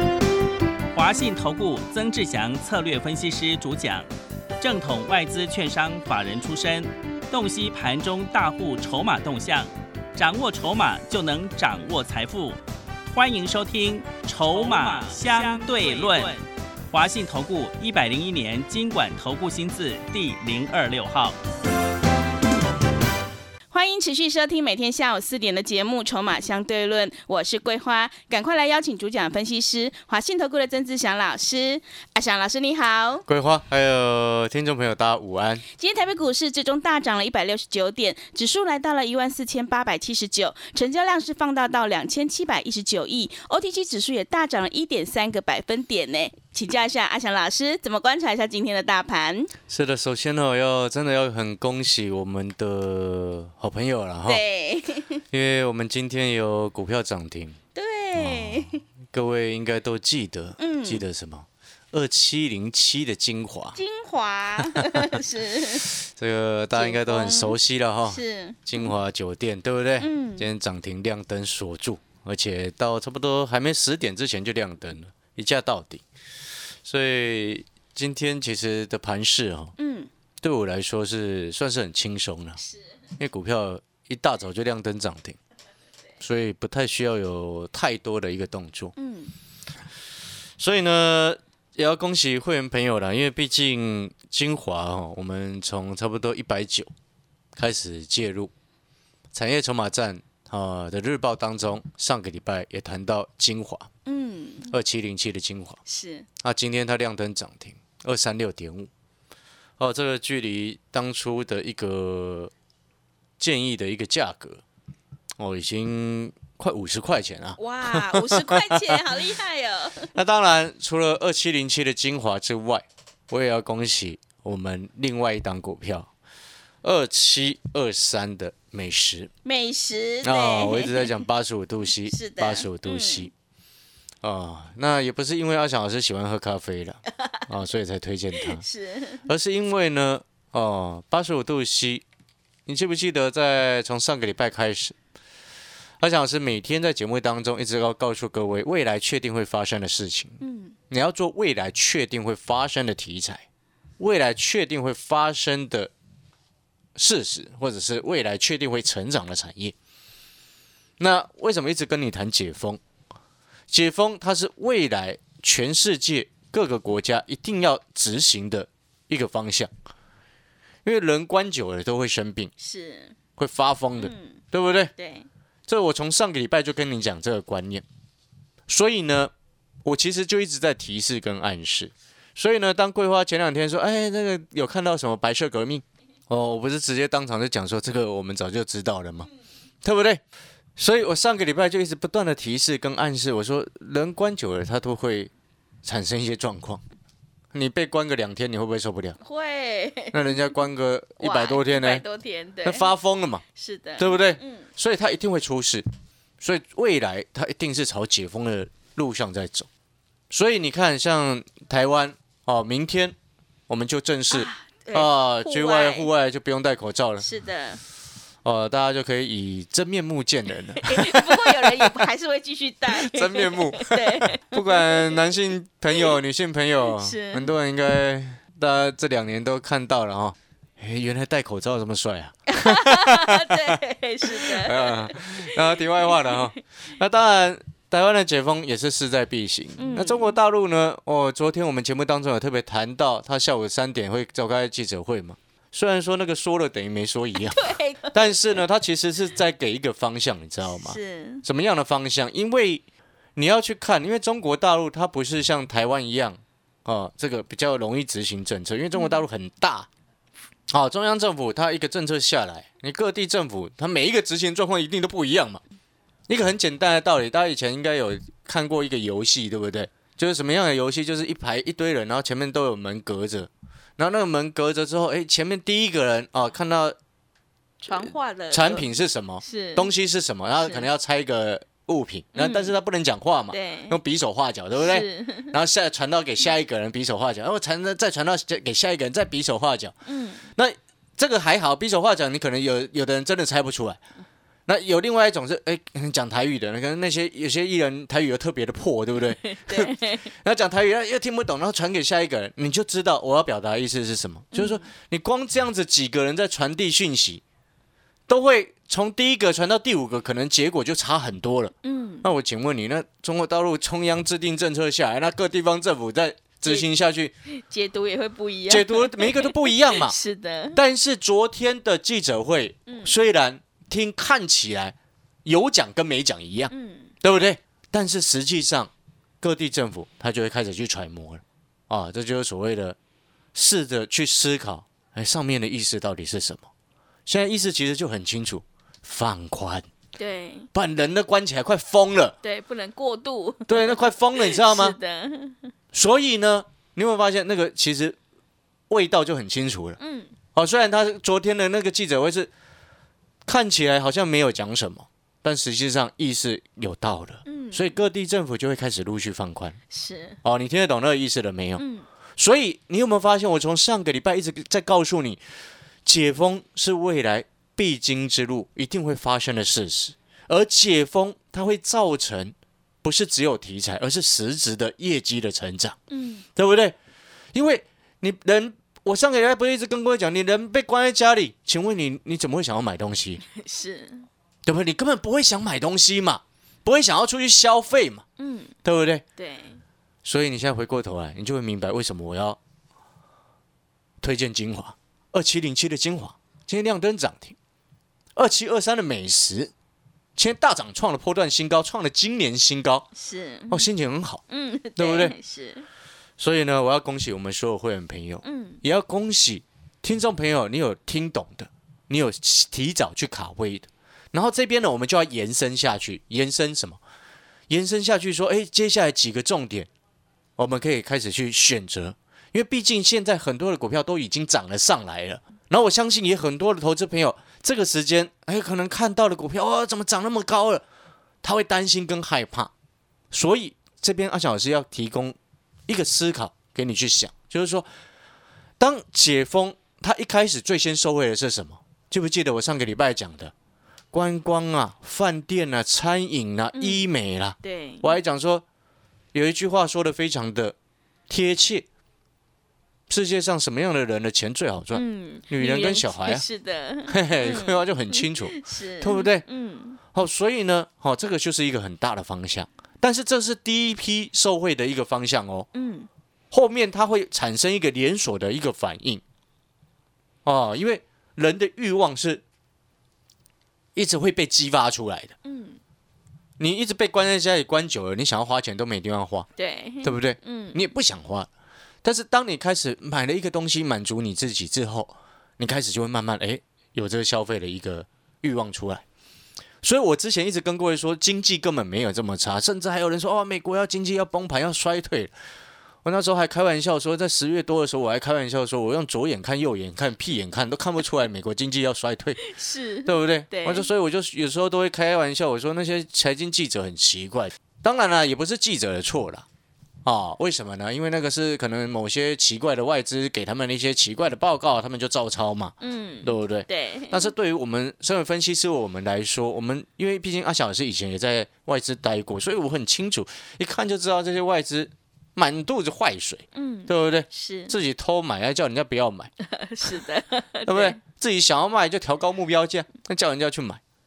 华信投顾曾志祥策略分析师主讲，正统外资券商法人出身，洞悉盘中大户筹码动向，掌握筹码就能掌握财富。欢迎收听《筹码相对论》。华信投顾一百零一年经管投顾新字第零二六号。欢迎持续收听每天下午四点的节目《筹码相对论》，我是桂花，赶快来邀请主讲分析师华信投顾的曾志祥老师。阿祥老师你好，桂花，还有听众朋友，大家午安。今天台北股市最终大涨了一百六十九点，指数来到了一万四千八百七十九，成交量是放大到两千七百一十九亿，OTC 指数也大涨了一点三个百分点呢。请教一下阿祥老师，怎么观察一下今天的大盘？是的，首先呢，要真的要很恭喜我们的好朋友了哈，对因为我们今天有股票涨停，对，各位应该都记得，嗯记得什么？二七零七的精华，精华 是这个大家应该都很熟悉了哈。是，金华酒店，对不对？嗯今天涨停亮灯锁住，而且到差不多还没十点之前就亮灯了，一价到底。所以今天其实的盘势哦，嗯。对我来说是算是很轻松了，是因为股票一大早就亮灯涨停，所以不太需要有太多的一个动作。嗯，所以呢，也要恭喜会员朋友啦，因为毕竟精华哦，我们从差不多一百九开始介入产业筹码站啊、的日报当中，上个礼拜也谈到精华嗯，二七零七的精华，是，那今天它亮灯涨停二三六点五，哦，这个距离当初的一个建议的一个价格，哦，已经快五十块钱啊。哇，五十块钱，好厉害哦！那当然，除了二七零七的精华之外，我也要恭喜我们另外一档股票二七二三的美食美食啊、对我一直在讲八十五度 C， 是的嗯八十五度 C。哦，那也不是因为阿翔老师喜欢喝咖啡了啊、所以才推荐 他，是， 而是因为呢，哦，八十五度 C，你记不记得在从上个礼拜开始，阿翔老师每天在节目当中一直要告诉各位未来确定会发生的事情。嗯，你要做未来确定会发生的题材，未来确定会发生的事实，或者是未来确定会成长的产业。那为什么一直跟你谈解封？解封它是未来全世界各个国家一定要执行的一个方向，因为人关久了都会生病，是，会发疯的，嗯，对不对？对，这我从上个礼拜就跟你讲这个观念，所以呢，我其实就一直在提示跟暗示。所以呢，当桂花前两天说，哎，那个有看到什么白色革命？哦，我不是直接当场就讲说这个我们早就知道了嘛，对不对？所以我上个礼拜就一直不断的提示跟暗示，我说人关久了他都会产生一些状况。你被关个两天，你会不会受不了？会， 那人家关个一哇百多天一百呢，多天，对那，发疯了嘛，是的，对不对？嗯，所以它一定会出事，所以未来它一定是朝解封的路上在走。所以你看，像台湾哦，明天我们就正式对啊，户去外外户外就不用戴口罩了，是的，哦，大家就可以以真面目见 人了。不过有人也还是会继续戴， 真面目，对，不管男性朋友、女性朋友，是很多人应该大家这两年都看到了哈、哦。诶原来戴口罩这么帅啊！ 对，是 的，啊，那题外话了哈。那当然，台湾的解封也是势在必行。那中国大陆呢？哦，昨天我们节目当中有特别谈到，他下午三点会召开记者会嘛。虽然说那个说了等于没说一样，对，但是呢，他其实是在给一个方向，你知道吗？是，什么样的方向？因为你要去看，因为中国大陆它不是像台湾一样哦，这个比较容易执行政策，因为中国大陆很大。好、中央政府它一个政策下来，你各地政府它每一个执行状况一定都不一样嘛。一个很简单的道理，大家以前应该有看过一个游戏，对不对？就是什么样的游戏？就是一排一堆人，然后前面都有门隔着，然后那个门隔着之后，诶，前面第一个人哦，看到传话的产品是什么，是嗯东西是什么，然后可能要猜一个物品，然后但是他不能讲话嘛，对，用比手画脚，对不对？是，然后下传到给下一个人比手画脚，然后传到再传到给下一个人再比手画脚，嗯，那这个还好，比手画脚你可能有有的人真的猜不出来，那有另外一种是，哎、讲台语的，可能那些有些艺人台语又特别的破，对不对？ 对，然后讲台语，然后又听不懂，然后传给下一个人，你就知道我要表达的意思是什么。嗯就是说，你光这样子几个人在传递讯息，都会从第一个传到第五个，可能结果就差很多了。嗯，那我请问你，那中国大陆中央制定政策下来，那各地方政府在执行下去，解读也会不一样，。解读每一个都不一样嘛 是的，但是昨天的记者会，嗯虽然听看起来有讲跟没讲一样，嗯，对不对？但是实际上，各地政府他就会开始去揣摩了啊，这就是所谓的试着去思考，哎，上面的意思到底是什么？现在意思其实就很清楚，放宽，对把人都关起来，快疯了，对，不能过度，对，那快疯了，你知道吗 是？的，所以呢，你有没有发现那个其实味道就很清楚了？嗯，哦，虽然他昨天的那个记者会是看起来好像没有讲什么，但实际上意思有到了，嗯所以各地政府就会开始陆续放宽。是，哦，你听得懂那个意思了没有？嗯所以你有没有发现，我从上个礼拜一直在告诉你，解封是未来必经之路，一定会发生的事实。而解封它会造成不是只有题材，而是实质的业绩的成长。嗯，对不对？因为你人，我上个礼拜不是一直跟各位讲，你人被关在家里，请问你你怎么会想要买东西？ 是，对不对？你根本不会想买东西嘛，不会想要出去消费嘛，嗯，对不对？对，所以你现在回过头来，你就会明白为什么我要推荐精华二七零七的精华，今天亮灯涨停；二七二三的美食，今天大涨创了波段新高，创了今年新高， 是，哦，心情很好。嗯，对不对？是，所以呢，我要恭喜我们所有会员朋友，嗯，也要恭喜听众朋友，你有听懂的，你有提早去卡位的。然后这边呢，我们就要延伸下去，延伸什么？延伸下去说，哎，接下来几个重点，我们可以开始去选择，因为毕竟现在很多的股票都已经涨了上来了。然后我相信也很多的投资朋友，这个时间，哎，可能看到的股票，哇、怎么涨那么高了？他会担心跟害怕，所以这边阿翔老师要提供一个思考给你去想，就是说，当解封，它一开始最先受惠的是什么？记不记得我上个礼拜讲的观光啊、饭店啊、餐饮啊、医美啦、对，我还讲说，有一句话说的非常的贴切：世界上什么样的人的钱最好赚？嗯，女人跟小孩 啊是的， 嘿嘿，规划就很清楚，是， 对不对？嗯，好、所以呢，好、这个就是一个很大的方向。但是这是第一批受惠的一个方向哦，嗯，后面它会产生一个连锁的一个反应，哦，因为人的欲望是一直会被激发出来的，嗯，你一直被关在家里关久了，你想要花钱都没地方花，对，对不对？ 嗯，你也不想花，但是当你开始买了一个东西满足你自己之后，你开始就会慢慢诶有这个消费的一个欲望出来。所以我之前一直跟各位说，经济根本没有这么差，甚至还有人说哦，美国要经济要崩盘要衰退了我那时候还开玩笑说，在十月多的时候，我还开玩笑说，我用左眼看、右眼看、屁眼看，都看不出来美国经济要衰退。是，对不对？对我就所以我就有时候都会开玩笑，我说那些财经记者很奇怪。当然啦，也不是记者的错啦。啊、为什么呢？因为那个是可能某些奇怪的外资给他们一些奇怪的报告，他们就照抄嘛，嗯，对不对？对，但是对于我们身为分析师，我们来说，我们因为毕竟阿小老师以前也在外资待过，所以我很清楚，一看就知道这些外资满肚子坏水，嗯，对不对？是，自己偷买，还叫人家不要买，是的，对不对？自己想要卖就调高目标价，那叫人家去买